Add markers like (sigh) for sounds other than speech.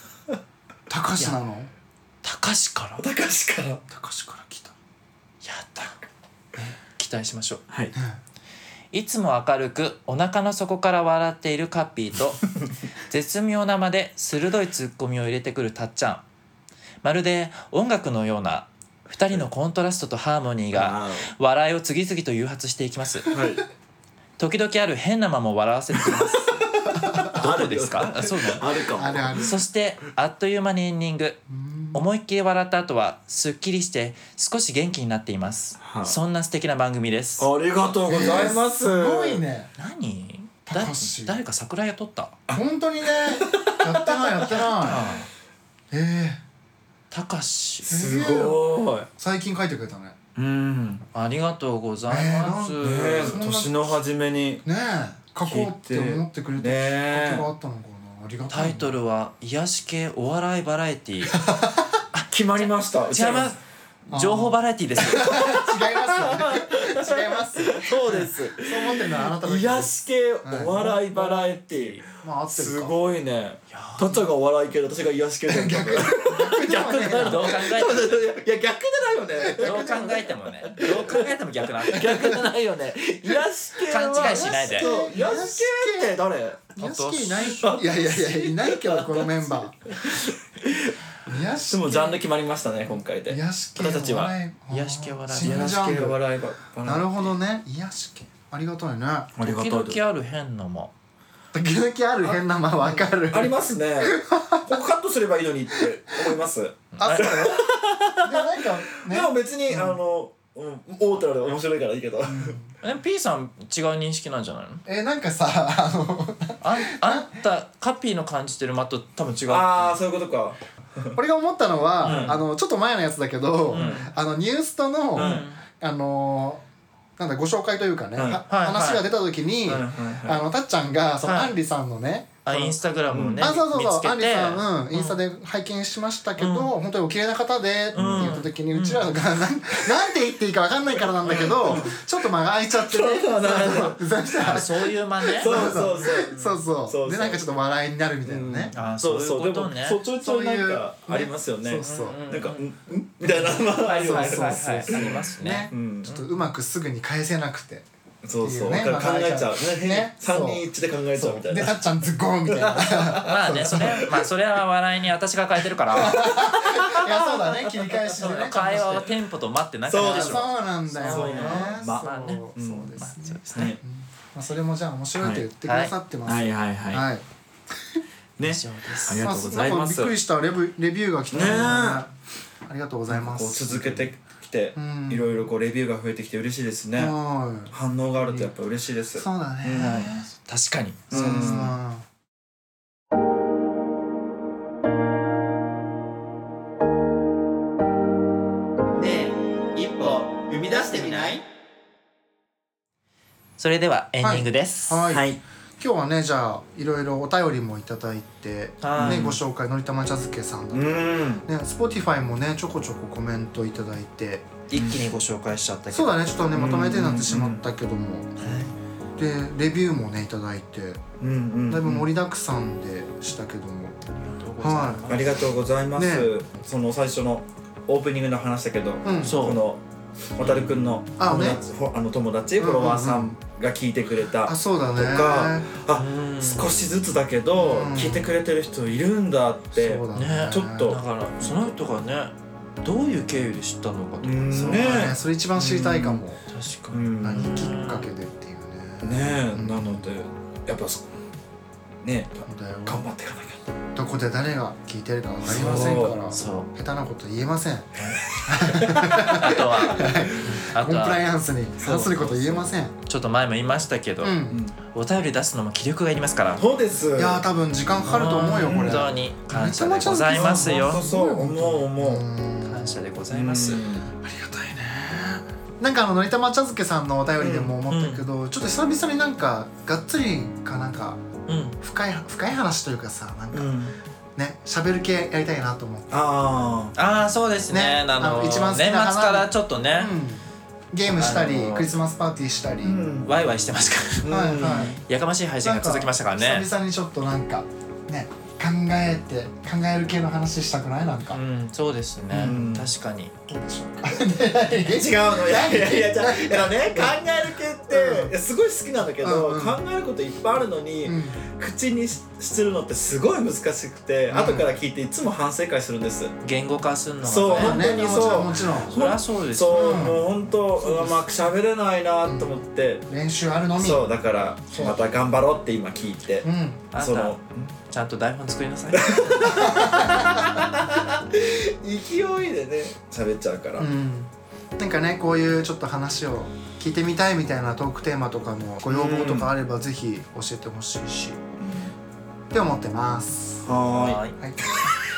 たかしなのたかしから高志からたかしから来たやった期待しましょうはいいつも明るくお腹の底から笑っているカッピー (laughs) と絶妙なまで鋭いツッコミを入れてくるたっちゃんまるで音楽のような2人のコントラストとハーモニーがあ笑いを次々と誘発していきますーはい時々ある変なまま笑わせてくれますどこですか (laughs) あそうなのあるかもあるあるそしてあっという間にエンディングうん思いっきり笑った後はすっきりして少し元気になっています、はいそんな素敵な番組ですありがとうございます、すごいね何だ高橋誰か桜屋取った本当にねやってないやってないあええたかしすごい最近書いてくれたねうんありがとうございます、ねねえそんな年の初めにねえ書こうって思ってくれたねことえがあったのかなありがたいタイトルは「癒し系お笑いバラエティー」決まりました違います情報バラエティーです違いますよね違いますよそうですそう思ってるのはあなただけ癒ですし系お笑いバラエティーまあ合ってるかすごいねたっちゃんがお笑い系で私が癒し系だった逆だ逆でもねどう考えてもいや逆じゃないよねどう考えてもねどう考えても逆なんだ逆じゃ (laughs) ないよね癒し系は勘違いしないでそう癒し系って誰宮敷いないいやいやいやいないけどこのメンバ (laughs) ー宮で敷もジャンル決まりましたね今回で癒し系私たちは癒し系笑い新ジャンル笑いがなるほどね癒し系ありがたいねありが (laughs) 時とう々ある変なも時々ある変なまあわかるありますねここカットすればいいのにって思いますあそうでもなんかねでも別にあのうん大手なので面白いからいいけどでも P さん違う認識なんじゃないのえなんかさあ (laughs) のあんあんたカピーの感じてる間と多分違うああそういうことか俺が思ったのは、うんあのちょっと前のやつだけど、んあのニュースとの、んあのなんだご紹介というかね、はいははい話が出た時に、はいはいはいあのたっちゃんがその、はいアンリさんのねあそのインスタグラムをね、あそうそう見つそうけアンリてさん、うん、インスタで拝見しましたけど、うん本当にお綺麗な方でって言った時に、うちらがなん (laughs) なんて言っていいかわかんないからなんだけど、ちょっと間が空いちゃってねそうそうそしたらあそういう間ねそうそうそそうそうそうそうでなんかちょっと笑いになるみたいなね、あうそうそそうういでうこもとねそうちょいちょいなんかそういうねありますよねそうそう、うんなんか「んんみたいなまあはいはいはいそうそうそうはいありますねねうんちょっとうまくすぐに返せなくて。そうそうっていうねなんか考えちゃうまあねね三人一致で考えちゃうみたいでなたっちゃんズッコンみたいない (laughs) まあねそれまあそれは笑いに私が変えてるからやそうだね切り返しでそねのちゃんとして会話はテンポと待ってなくそなうるででししょょそうなんだよそうねねまあねそうそうですまあそうねですはいまあそれもじゃあ面白いと言ってくださってますいはいはいいね以上ですありがとうございまあまなんすかびっくりしたレビュレビューが来たのでねえありがとうございまこうす続けてきてうんいろいろこうレビューが増えてきて嬉しいですねはい反応があるとやっぱ嬉しいですそうだね確かにうんそうですねねえ一歩踏み出してみないそれではエンディングですはいい今日はねじゃあいろいろお便りもいただいてねはいご紹介のりたま茶漬けさんだうとかんね Spotify もねちょこちょこコメントいただいて一気にご紹介しちゃったけそうどだねちょっとねまとめてになってしまったけども、はでレビューもねいただいてうんうんだいぶ盛りだくさんでしたけども、いありがとうございますありがとうございます、ねその最初のオープニングの話だけど、うんそうこの渡るくんのあ友達フォあの友達フォロワーさんが聞いてくれた、あそうだねとかあうん少しずつだけど、うん聞いてくれてる人いるんだってそうだねねちょっとだからその人がねどういう経由で知ったのかとかうんそうねだねそれ一番知りたいかも、確うかにん何ねきっかけでっていうねえなのでやっぱそねそうだよ頑張っていかなきゃだここで誰が聞いてるかわかりませんからそう下手なこと言えませんあと (laughs) はあコとンプライはアンスに関すること言えませんちょっと前も言いましたけど、うんお便り出すのも気力がいりますからそうですいやー多分時間かかると思うよこれ本当に感謝でございますよそうそうそう思う思ううん感謝でございますうんありがたいねなんかあののりたま茶漬けさんのお便りでも思ったけど、ちょっと久々になんかがっつりかなんかうん深い深い話というかさなんかうんね喋、る系やりたいなと思って、あああそうですねねあのあの一番好き年な末花からちょっとね、うん、ゲームしたり、あのークリスマスパーティーしたり、あうんワイワイしてましたかはいはいらやかましい配信が続きましたからね久々にちょっとなんかね考えて考える系の話したくないなんか、うんそうですね、うん確かにどうでしょうかえ違うのいやいやいやじゃあいやね考える系って、うんいやすごい好きなんだけど、うんうん考えることいっぱいあるのに、うん口にしするのってすごい難しくて、うん後から聞いていつも反省会するんです、言語化するのそうはまあね本当にねもちろそうんもちろんそりゃそうですよそう、うんもう本当そううですまく喋れないなと思って、練習あるのみそうだからそうまた頑張ろうって今聞いてう、んあんそたのちゃんと台本作りなさい (laughs) 勢いでね喋っちゃうから、うん、なんかねこういうちょっと話を聞いてみたいみたいなトークテーマとかもご要望とかあればぜひ教えてほしいし、って思ってます。 (laughs) ははーいはい。